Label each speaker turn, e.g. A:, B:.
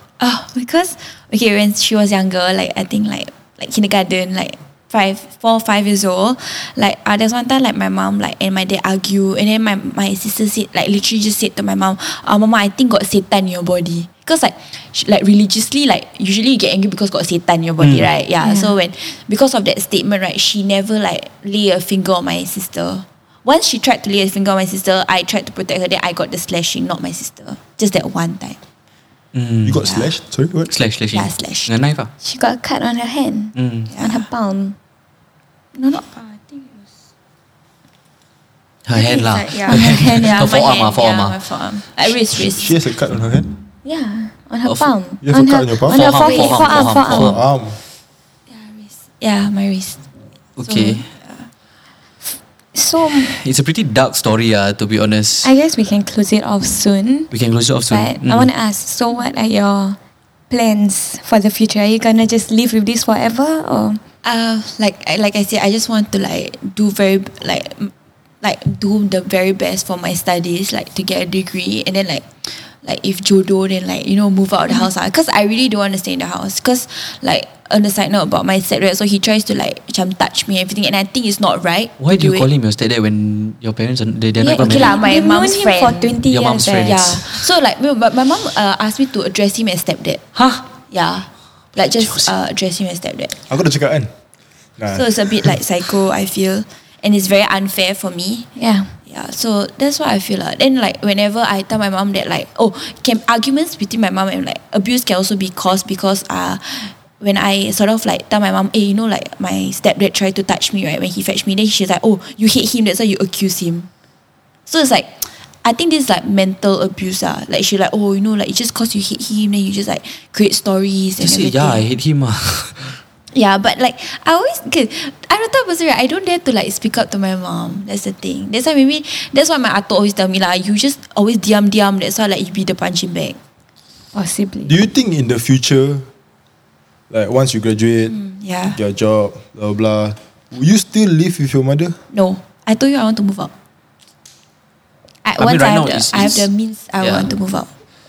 A: Ah, because okay, when she was younger, like I think like like kindergarten, like five, four, five years old, like uh, there's one time like my mom like and my dad argue, and then my my sister said like literally just said to my mom, uh, "Mama, I think got satan in your body." Because like sh- like religiously, like usually you get angry because got satan in your body, right? Yeah, So when because of that statement, right, she never like lay a finger on my sister. Once she tried to lay a finger on my sister, I tried to protect her. Then I got the slashing, not my sister. Just that one time.
B: You
A: Mm.
B: got slashed? Sorry, what?
C: Mm. Slash, slash.
A: Yeah, slash.
C: Dengan knife ah.
D: She got a cut on her hand,
C: Mm.
D: on her palm.
A: No, not. Uh, I think it was.
C: Her hand lah.
A: Like, yeah,
C: Her
A: my
C: hand.
A: hand, yeah,
C: Her
A: my
C: forearm ah,
A: hand,
C: forearm
A: yeah,
C: ah.
A: my forearm. Like wrist, wrist.
B: She has a cut on her hand?
D: Yeah, on her
C: Oh,
D: palm.
B: you have a
D: on
B: cut
D: her,
B: on your palm?
D: On her
C: Forearm,
D: forehead,
C: forearm,
D: forearm,
C: forearm,
D: forearm.
C: forearm.
B: Arm.
A: yeah, wrist. Yeah, my wrist.
C: Okay.
D: So
C: It's a pretty dark story, uh, to be honest.
D: I guess we can close it off soon.
C: we can close it off soon.
D: But
C: Mm.
D: I want to ask. So, what are your plans for the future? Are you gonna just live with this forever, or
A: Uh, like I- like I said, I just want to like do very like m- like do the very best for my studies, like to get a degree, and then like like if jodoh, then like you know move out of the house, ah. Cause I really don't want to stay in the house. Cause like on the side note about my stepdad, so he tries to like macam touch me and everything, and I think it's not right.
C: Why
A: to
C: do you
A: it.
C: call him your stepdad when your parents are, they, they're
A: Yeah,
C: not
A: okay
C: married?
A: lah, my
D: You've known
A: mom's
D: him
A: friend.
D: for twenty
C: Your
D: years?
C: mom's
D: right?
C: friend.
A: Yeah.
C: Yes.
A: So like, no, but my mom uh, asked me to address him as stepdad.
C: Huh?
A: Yeah. Like just
C: Joseph.
A: uh, address him as stepdad.
B: Aku dah cakap kan? Nah.
C: Uh.
A: So it's a bit like psycho, I feel. And it's very unfair for me.
D: Yeah.
A: Yeah, so that's what I feel like. Then like whenever I tell my mom that like, oh, can arguments between my mom and like abuse can also be caused because uh when I sort of like tell my mom, hey, you know, like my stepdad tried to touch me, right? When he fetched me, then she's like, oh, you hate him, that's why you accuse him. So it's like, I think this is like mental abuse. Ah. Like she like, oh, you know, like it's just cause you hate him, then you just like create stories and
C: Just say,
A: everything.
C: yeah, I hate him. ah."
A: Yeah, but like I always, okay, I'm the type of person right. I don't dare to like speak up to my mom. That's the thing. That's why maybe that's why my ato always tell me like you just always diam diam. That's why like you be the punching bag.
D: Possibly.
B: Do you think in the future, like once you graduate,
A: Mm, Yeah.
B: get a job, blah blah, will you still live with your mother?
A: No, I told you I want to move out. I,
C: mean,
A: once
C: right
A: I have
C: now
A: the
C: it's-
A: I have the
C: it's-
A: means, I
C: yeah.
A: want to move out.